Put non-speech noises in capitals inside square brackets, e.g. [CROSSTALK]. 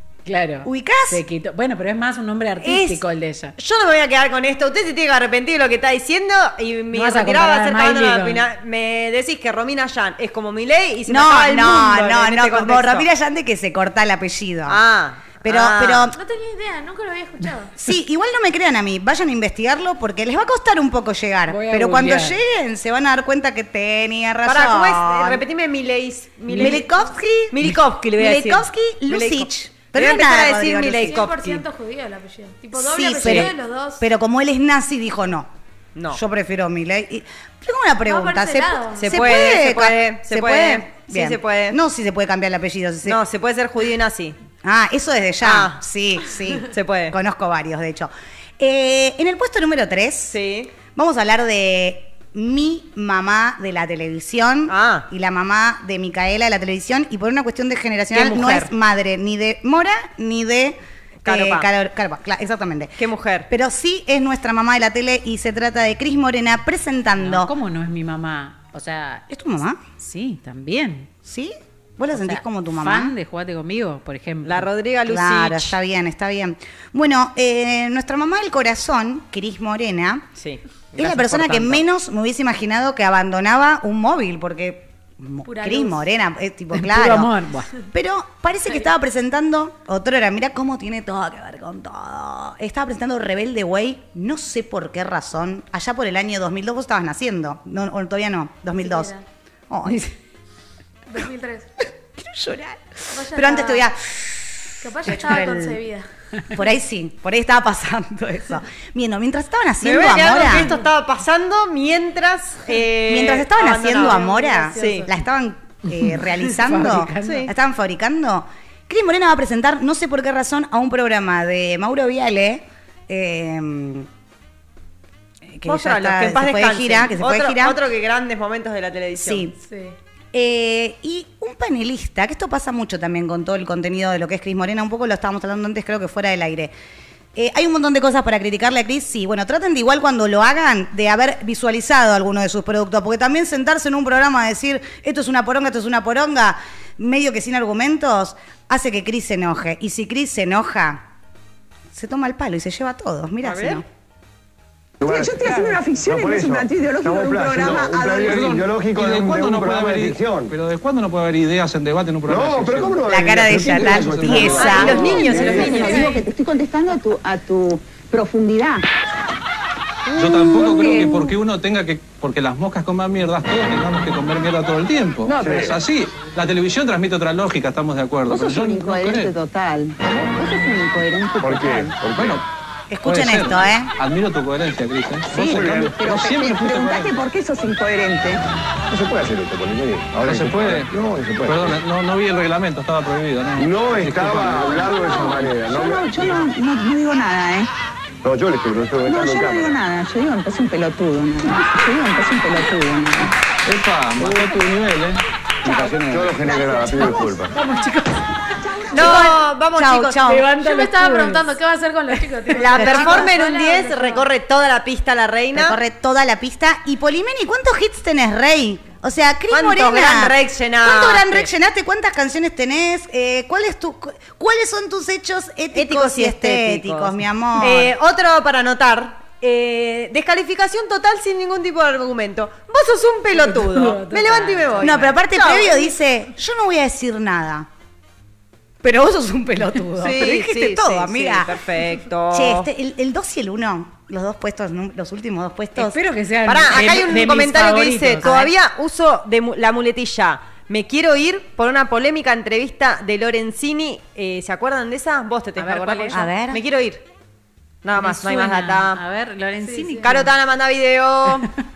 Claro. ¿Ubicás? Se quitó. Bueno, pero es más un nombre artístico Es- el de ella. Yo no me voy a quedar con esto. Usted se tiene que arrepentir de lo que está diciendo y mi No vas a retirada va a comparar ser a cagando Miley la con- pina- Me decís que Romina Yan es como mi ley y se me No, acaba el no, mundo en no, este no, como contexto. Ramírez Allende que se corta el apellido. Ah, Pero, ah. pero, No tenía idea, nunca lo había escuchado. [LAUGHS] sí, igual no me crean a mí, vayan a investigarlo porque les va a costar un poco llegar. Voy a Pero cuando googlear. lleguen se van a dar cuenta que tenía razón. Pará, ¿cómo es? Eh, Repetime Milei. Milikovsky. Milikovsky, le voy a decir. Milikovsky, Lucic. Pero Pero no voy a empezar nada, a decir Rodrigo, Milei 100% judío el apellido. Tipo doble Sí, apellido de los pero, dos. pero como él es nazi, dijo no. No. Yo prefiero Milei. Y- Tengo una pregunta. ese ¿Se, lado. pu- Se puede, se ca- puede, se puede. Sí, Bien. se puede. No, si se puede cambiar el apellido. si se- No, se puede ser judío y nazi. Ah, eso desde ya. Ah. Sí, sí. [LAUGHS] Se puede. Conozco varios, de hecho. Eh, en el puesto número 3, Sí. vamos a hablar de mi mamá de la televisión Ah. y la mamá de Micaela de la televisión. Y por una cuestión de generacional, Qué no mujer. es madre ni de Mora ni de. eh, Caropa. Caro- Caropa, cla- exactamente. Qué mujer. Pero sí es nuestra mamá de la tele y se trata de Cris Morena presentando. No, ¿Cómo no es mi mamá? O sea, ¿Es tu mamá? sí, también. ¿Sí? ¿Vos la O sea, sentís como tu mamá? Fan de Jugate Conmigo, por ejemplo. La Rodriga Lucic. Claro, está bien, está bien. Bueno, eh, nuestra mamá del corazón, Cris Morena, Sí. es Gracias la persona por que tanto. menos me hubiese imaginado que abandonaba un móvil, porque mo- Pura Cris luz. Morena, es [LAUGHS] tipo, Puro claro. amor, buah. Pero parece que estaba presentando, otro era, mira cómo tiene todo que ver con todo. Estaba presentando Rebelde Way, no sé por qué razón, allá por el año 2002, vos estabas naciendo, no, o todavía no, 2002. Siquiera. Ay, 2003. quiero llorar. Vos ya Pero antes estabas- te voy a... Capaz ya Te [LAUGHS] estaba chupa el- concebida. Por ahí sí, por ahí estaba pasando eso. Bien, no, mientras estaban Me haciendo voy quedando que esto Amora, estaba pasando mientras. eh, mientras estaban haciendo abandonaban. Amora, Sí. la estaban eh, [LAUGHS] realizando, Fabricando. la estaban fabricando. Cris Morena va a presentar, no sé por qué razón, a un programa de Mauro Viale. eh, que ya Mostralo, está- que en paz se fue de descanse. gira, que se fue de Otro- gira. Otro que grandes momentos de la televisión. Sí. Sí. Eh, y un panelista, que esto pasa mucho también con todo el contenido de lo que es Cris Morena, un poco lo estábamos hablando antes, creo que fuera del aire. Eh, hay un montón de cosas para criticarle a Cris, sí. Bueno, traten de igual cuando lo hagan de haber visualizado alguno de sus productos, porque también sentarse en un programa a decir esto es una poronga, esto es una poronga, medio que sin argumentos, hace que Cris se enoje. Y si Cris se enoja, se toma el palo y se lleva a todos. Mirá, A si ver. no. Mira, yo estoy haciendo una ficción y no es un planteo ideológico de un programa a donde- ideológico de, un, programa de ficción. Pero ¿de cuándo no puede haber ideas en debate en un programa de ficción? La cara de ella tan tiesa. Los niños y los Ah, Te niños. digo que te estoy contestando a tu, a tu profundidad. Yo tampoco creo que Mm. porque uno tenga que... Porque las moscas coman mierdas, todos tengamos que comer mierda todo el tiempo. No, No, pero pero- es así. La televisión transmite otra lógica, estamos de acuerdo. Vos Pero sos yo un no incoherente creo. total. Vos sos un incoherente total. Bueno, Escuchen puede ser. esto, ¿eh? Admiro tu coherencia, Cris. ¿eh? Vos, Sí, en cambio, pero vos siempre te fuiste preguntaste coherente. por qué sos incoherente. No se puede hacer esto con el medio. ¿No se puede? No, no se puede. Perdón, no, no vi el reglamento, estaba prohibido. No, No estaba Discúlpame. hablado de esa manera. Yo No, no, yo no, no- no digo nada, ¿eh? No, yo le estoy, lo estoy No, dejando yo en no digo cámara. nada. Yo digo, empecé un pelotudo. nada más. Yo digo, empecé un pelotudo. nada más. Epa, bajó tu nivel, ¿eh? Yo no generé nada, pido disculpas. No, vamos Chau, chicos. chau. Yo me estaba preguntando qué va a hacer con los chicos. tipo, La ¿se performer va un sola o 10 se va? recorre toda la pista la reina. Recorre toda la pista. Y Polimeni, ¿cuántos hits tenés, Rey? O sea, Cris ¿Cuánto Morena. gran Rex llenaste? ¿Cuánto gran Rex llenaste? ¿Cuántas canciones tenés? Eh, ¿cuál es tu, cu- ¿Cuáles son tus hechos éticos, y estéticos, mi amor? Eh, otro para anotar. Eh, descalificación total sin ningún tipo de argumento. Vos sos un [LAUGHS] pelotudo. me levanto y me voy. no, pero aparte Chau. previo dice, yo no voy a decir nada. Pero vos sos un pelotudo. Sí, pero dijiste sí, todo, sí, amiga. sí, perfecto. Che, este- el- el 2 y el 1, los dos puestos, nu- los últimos dos puestos. Espero que sean. Pará, de- acá hay un Em, de mis comentario que favoritos. dice, todavía uso de mu- la muletilla. Me quiero ir por una polémica entrevista de Lorenzini. Eh, ¿Se acuerdan de esa? Vos te A tenés que ver, acordar. ¿cuál porque es? yo- A ver. Me quiero ir. Nada Me más, no hay más suena. data. A ver, Lorenzini. Caro Tana manda [LAUGHS] video.